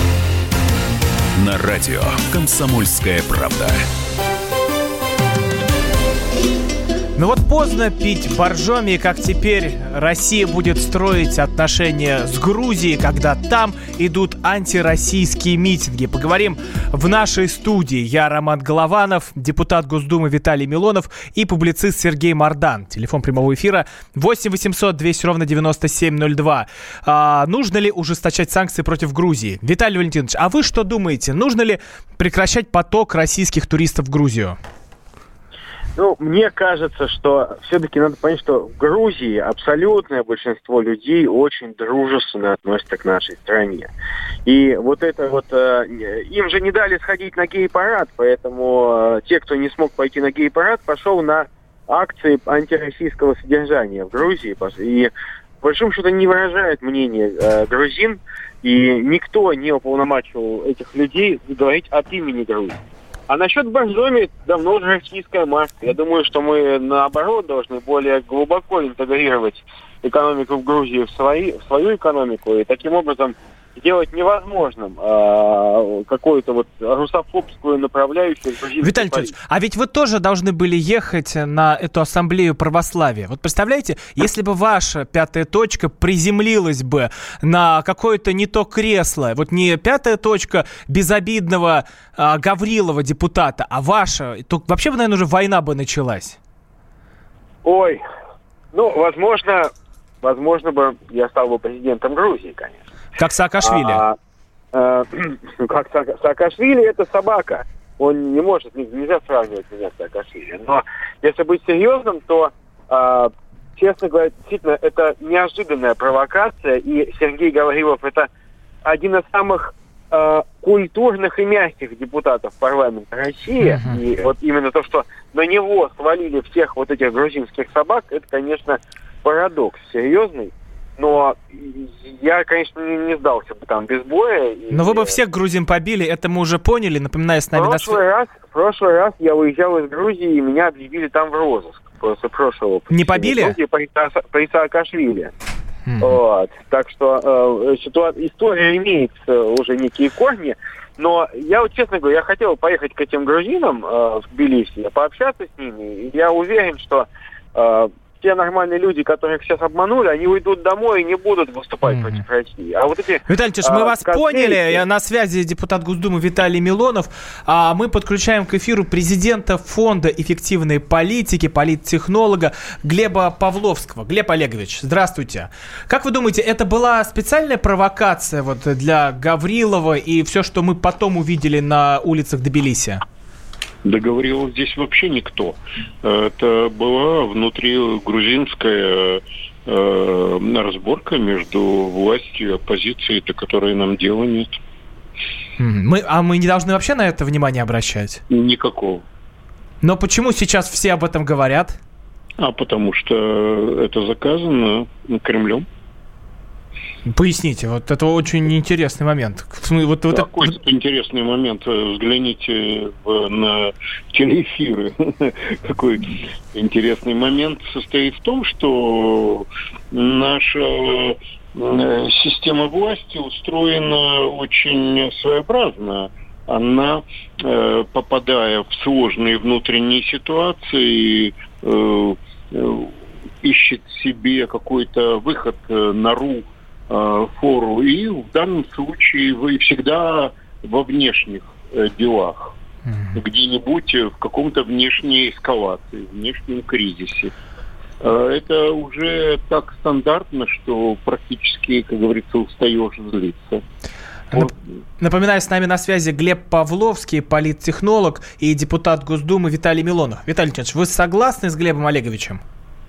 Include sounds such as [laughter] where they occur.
На радио «Комсомольская правда». Ну вот поздно пить боржоми, как теперь Россия будет строить отношения с Грузией, когда там идут антироссийские митинги. Поговорим в нашей студии. Я Роман Голованов, депутат Госдумы Виталий Милонов и публицист Сергей Мардан. Телефон прямого эфира 8 800 200 ровно 9702. А, нужно ли ужесточать санкции против Грузии? Виталий Валентинович, а вы что думаете? Нужно ли прекращать поток российских туристов в Грузию? Ну, мне кажется, что все-таки надо понять, что в Грузии абсолютное большинство людей очень дружественно относятся к нашей стране. И вот это вот... Э, им же не дали сходить на гей-парад, поэтому э, те, кто не смог пойти на гей-парад, пошел на акции антироссийского содержания в Грузии. И по большому счету не выражает мнение э, грузин, и никто не уполномачивал этих людей говорить от имени Грузии. А насчет Боржоми давно уже российская маска. Я думаю, что мы наоборот должны более глубоко интегрировать экономику в Грузии в, свои, в свою экономику и таким образом сделать невозможным э, какую-то вот русофобскую направляющую. Виталий Анатольевич, а ведь вы тоже должны были ехать на эту ассамблею православия. Вот представляете, если бы ваша пятая точка приземлилась бы на какое-то не то кресло, вот не пятая точка безобидного э, Гаврилова депутата, а ваша, то вообще бы, наверное, уже война бы началась. Ой, ну, возможно, возможно бы я стал бы президентом Грузии, конечно. Как Саакашвили. А, а, [clears throat] ну, как Саакашвили это собака. Он не может, нельзя сравнивать меня с Саакашвили. Но если быть серьезным, то, а, честно говоря, действительно, это неожиданная провокация. И Сергей Гаврилов это один из самых э, культурных и мягких депутатов парламента России. Uh-huh. И вот именно то, что на него свалили всех вот этих грузинских собак, это, конечно, парадокс серьезный. Но я, конечно, не, не сдался бы там без боя. Но вы бы всех грузин побили, это мы уже поняли, напоминаю, с нами... В прошлый, на... раз, в прошлый раз я уезжал из Грузии, и меня объявили там в розыск после прошлого. Не побили? Грузии при, при Саакашвили. Mm-hmm. Вот. Так что э, ситуация, история имеет уже некие корни. Но я вот честно говорю, я хотел поехать к этим грузинам э, в Тбилиси, пообщаться с ними. И я уверен, что э, те нормальные люди, которых сейчас обманули, они уйдут домой и не будут выступать mm-hmm. против России. А вот эти... Виталий Ильич, мы а, вас котлейки... поняли. Я на связи депутат Госдумы Виталий Милонов. А мы подключаем к эфиру президента Фонда эффективной политики, политтехнолога Глеба Павловского. Глеб Олегович, здравствуйте. Как вы думаете, это была специальная провокация вот для Гаврилова и все, что мы потом увидели на улицах Тбилиси? Договорил здесь вообще никто. Это была внутри грузинская э, разборка между властью и оппозицией, до которой нам дела нет. Мы, а мы не должны вообще на это внимание обращать? Никакого. Но почему сейчас все об этом говорят? А потому что это заказано Кремлем. Поясните, вот это очень интересный момент. Вот, вот Какой это... интересный момент. Взгляните в, на телеэфиры. [laughs] Какой интересный момент состоит в том, что наша э, система власти устроена очень своеобразно. Она, э, попадая в сложные внутренние ситуации, э, ищет себе какой-то выход, нору Э, фору. И в данном случае вы всегда во внешних э, делах. Mm-hmm. Где-нибудь в каком-то внешней эскалации, внешнем кризисе. Э, это уже так стандартно, что практически, как говорится, устаешь злиться. Напоминаю, с нами на связи Глеб Павловский, политтехнолог и депутат Госдумы Виталий Милонов. Виталий Ильич, вы согласны с Глебом Олеговичем?